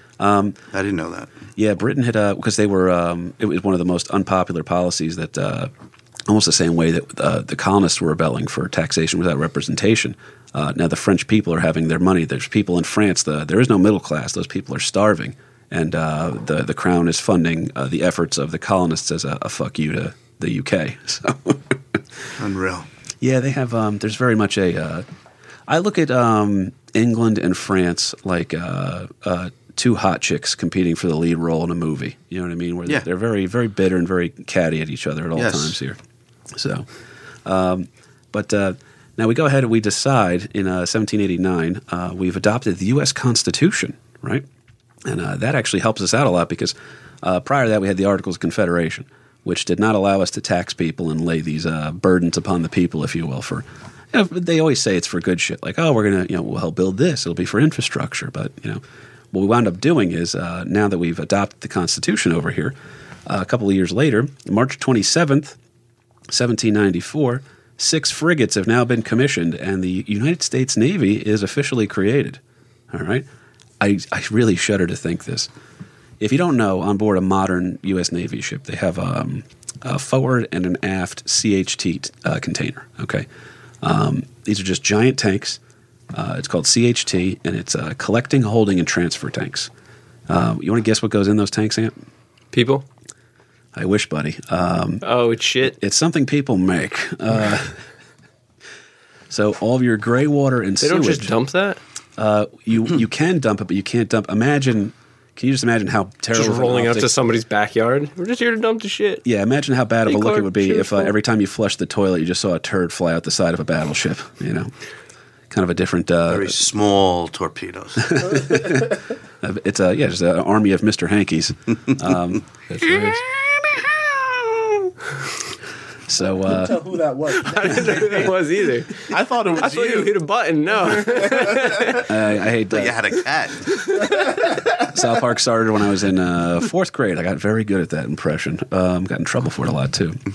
I didn't know that. yeah, Britain had uh, because they were um, it was one of the most unpopular policies that uh, almost the same way that uh, the colonists were rebelling for taxation without representation. Uh, now the French people are having their money. There's people in France. The, there is no middle class. Those people are starving, and uh, the the crown is funding uh, the efforts of the colonists as a, a fuck you to the UK. So. Unreal. Yeah, they have. Um, there's very much a. Uh, I look at um, England and France like uh, uh, two hot chicks competing for the lead role in a movie. You know what I mean? Where Yeah. they're very, very bitter and very catty at each other at all Yes. times here. So, um, but uh, now we go ahead and we decide in uh, 1789 uh, we've adopted the U.S. Constitution, right? And uh, that actually helps us out a lot because uh, prior to that we had the Articles of Confederation, which did not allow us to tax people and lay these uh, burdens upon the people, if you will. For you know, they always say it's for good shit, like oh we're gonna you know we'll help build this, it'll be for infrastructure, but you know what we wound up doing is uh, now that we've adopted the Constitution over here, uh, a couple of years later, March 27th, 1794, six frigates have now been commissioned, and the United States Navy is officially created. All right, I I really shudder to think this. If you don't know, on board a modern U.S. Navy ship, they have um, a forward and an aft CHT uh, container. Okay, um, these are just giant tanks. Uh, it's called CHT, and it's uh, collecting, holding, and transfer tanks. Uh, you want to guess what goes in those tanks, Ant? People? I wish, buddy. Um, Oh, it's shit. it's something people make. Uh, so all of your gray water and They don't sewage, just dump that? uh, you you can dump it, but you can't dump. Imagine, can you just imagine how terrible? Just rolling up to somebody's backyard? We're just here to dump the shit. Yeah, imagine how bad of a look it would be if uh, every time you flushed the toilet, you just saw a turd fly out the side of a battleship. You know, kind of a different. Uh, Very small torpedoes. it's a yeah, just an army of Mister Hankeys. Um, That's nice. so uh, tell who that was. I didn't know who that was either. I thought it was I thought you you. hit a button. No. I, I hate that. you had a cat. South Park started when I was in uh, fourth grade. I got very good at that impression. Um, got in trouble for it a lot too.